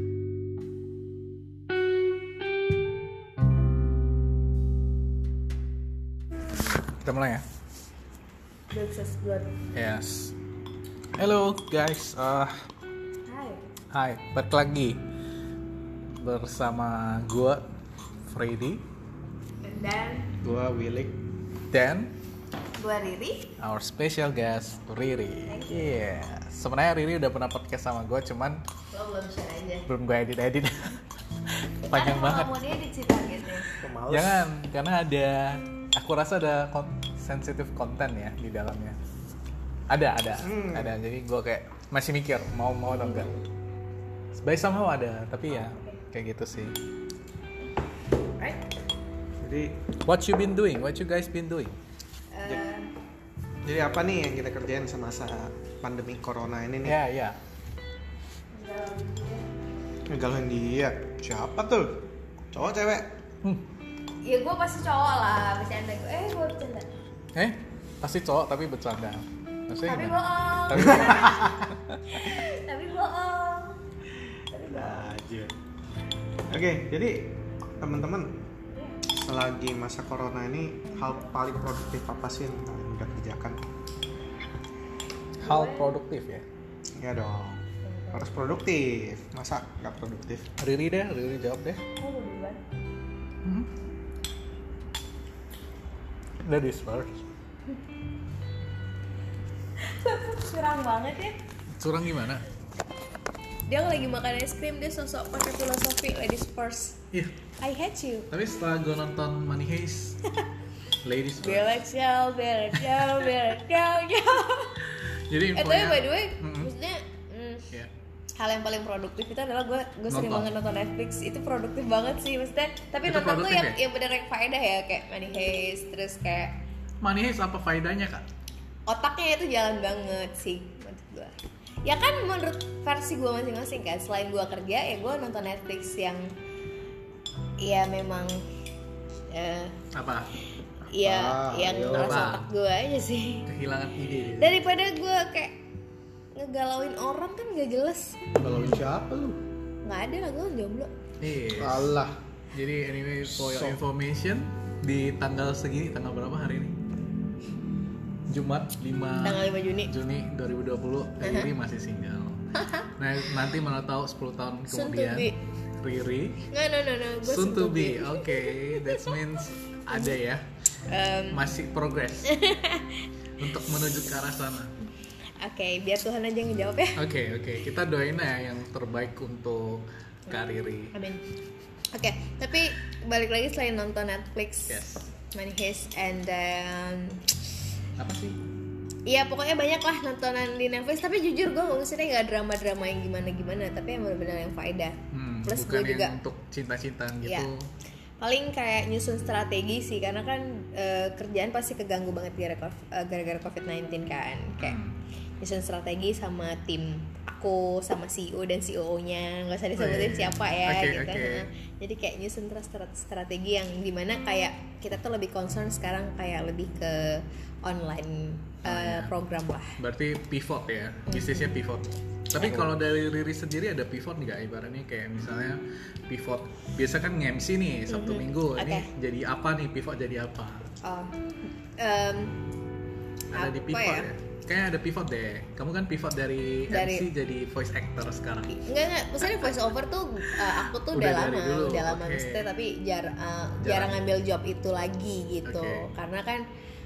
Kita mulai ya. Sukses buat Yes. Hello guys. Uh, Hai. hai, balik lagi bersama gua Freddy, Dan gua Wilik dan gua Riri. our special guest Riri. Iya. Sebenarnya Riri udah pernah podcast sama gua, cuman Lo belum share aja. belum gua edit edit. Panjang Ntar banget. Kalau mau dia dicerita gitu. pemalas Jangan, karena ada aku rasa ada kon- sensitif konten ya di dalamnya. Ada, ada, ada. Jadi gue kayak masih mikir mau mau atau enggak. By somehow ada, tapi ya kayak gitu sih. Alright. jadi What you been doing? What you guys been doing? Eh, jadi apa nih yang kita kerjain semasa pandemi corona ini nih Ya, ya. dalam dia. Ngegalauin dia siapa tuh cowok cewek Hmm. Ya gue pasti cowok lah, bercanda gue. Eh gue bercanda. Eh, pasti cowok tapi bercanda. Maksudnya Tapi gimana? bohong. Tapi bohong. Tapi bohong. Tapi bohong. aja oke jadi teman-teman selagi masa corona ini hal paling produktif apa sih yang kalian udah kerjakan Hal produktif ya. ya dong harus produktif masa nggak produktif Riri deh, Riri jawab deh. Gue udah duluan. Ladies first. Curang banget ya. Curang gimana? Dia lagi makan es krim, dia sosok pakai filosofi ladies first. Iya, I hate you. tapi setelah gue nonton Money Heist, ladies first. Bella ciao, Bella ciao, Bella ciao, ciao. Jadi Eh tapi infonya- by the way, ya. Mm-mm. maksudnya mm, Iya. hal yang paling produktif itu adalah gue gue sering Nonton. banget nonton Netflix itu produktif banget sih maksudnya. Tapi Itu nonton tuh produktif yang ya? yang bener yang faedah ya kayak money heist terus kayak Money Heist apa faedahnya kak? otaknya itu jalan banget sih menurut gue. Ya kan menurut versi gue masing-masing kan selain gue kerja ya gue nonton Netflix yang ya memang eh Apa? ya Ah, Apa? yang iya, Ayo. ngerasa Apa? otak gue aja sih. Kehilangan ide gitu. daripada gue kayak ngegalauin orang kan gak jelas galauin siapa lu nggak ada lah gue jomblo Yes. kalah Jadi anyway for your Sok. information di tanggal segini tanggal berapa hari ini? Jumat 5 tanggal 5 Juni Juni 2020 Riri masih single. Nah, nanti mana tahu 10 tahun Soon to kemudian be. Riri nggak no no no gue soon to be. Oke, that means ada ya. Masih progress untuk menuju ke arah sana. oke biar Tuhan aja yang ngejawab ya Oke oke kita doain ya yang terbaik untuk Kariri. amin oke tapi balik lagi selain nonton Netflix Yes. Money Heist and then Apa sih? Iya pokoknya banyak lah nontonan di Netflix Tapi jujur gue maksudnya nggak drama-drama yang gimana-gimana Tapi yang bener-bener yang faedah Hmm, Plus bukan gue juga yang untuk cinta-cintaan gitu. Iya. paling kayak nyusun strategi sih karena kan eh, kerjaan pasti keganggu banget gara- eh, gara-gara COVID-19 kan kayak Hmm. nyusun strategi sama tim aku sama CEO dan COO-nya nggak usah disebutin Wih. siapa ya Oh, iya, Oke, gitu kan oke. Nah, jadi kayak nyusun tra- stra- strategi yang dimana kayak kita tuh lebih concern sekarang kayak lebih ke online Oh, eh, iya. program lah Berarti pivot ya, Hmm. bisnisnya pivot. Tapi Iya. kalau dari Riri sendiri ada pivot nggak? Ibaratnya kayak misalnya pivot, biasa kan nge-MC nih Sabtu Minggu, Mhm. ini Oke. jadi apa nih pivot jadi apa? oh, em, Ada di Apa pivot ya? ya? Kayaknya ada pivot deh. Kamu kan pivot dari, Dari- MC jadi voice actor sekarang. Enggak enggak, maksudnya voice over tuh uh, aku tuh udah, Udah lama, dari dulu, udah lama oke. maksudnya tapi jar, uh, jarang. Jarang. ngambil job itu lagi gitu. Oke. Karena kan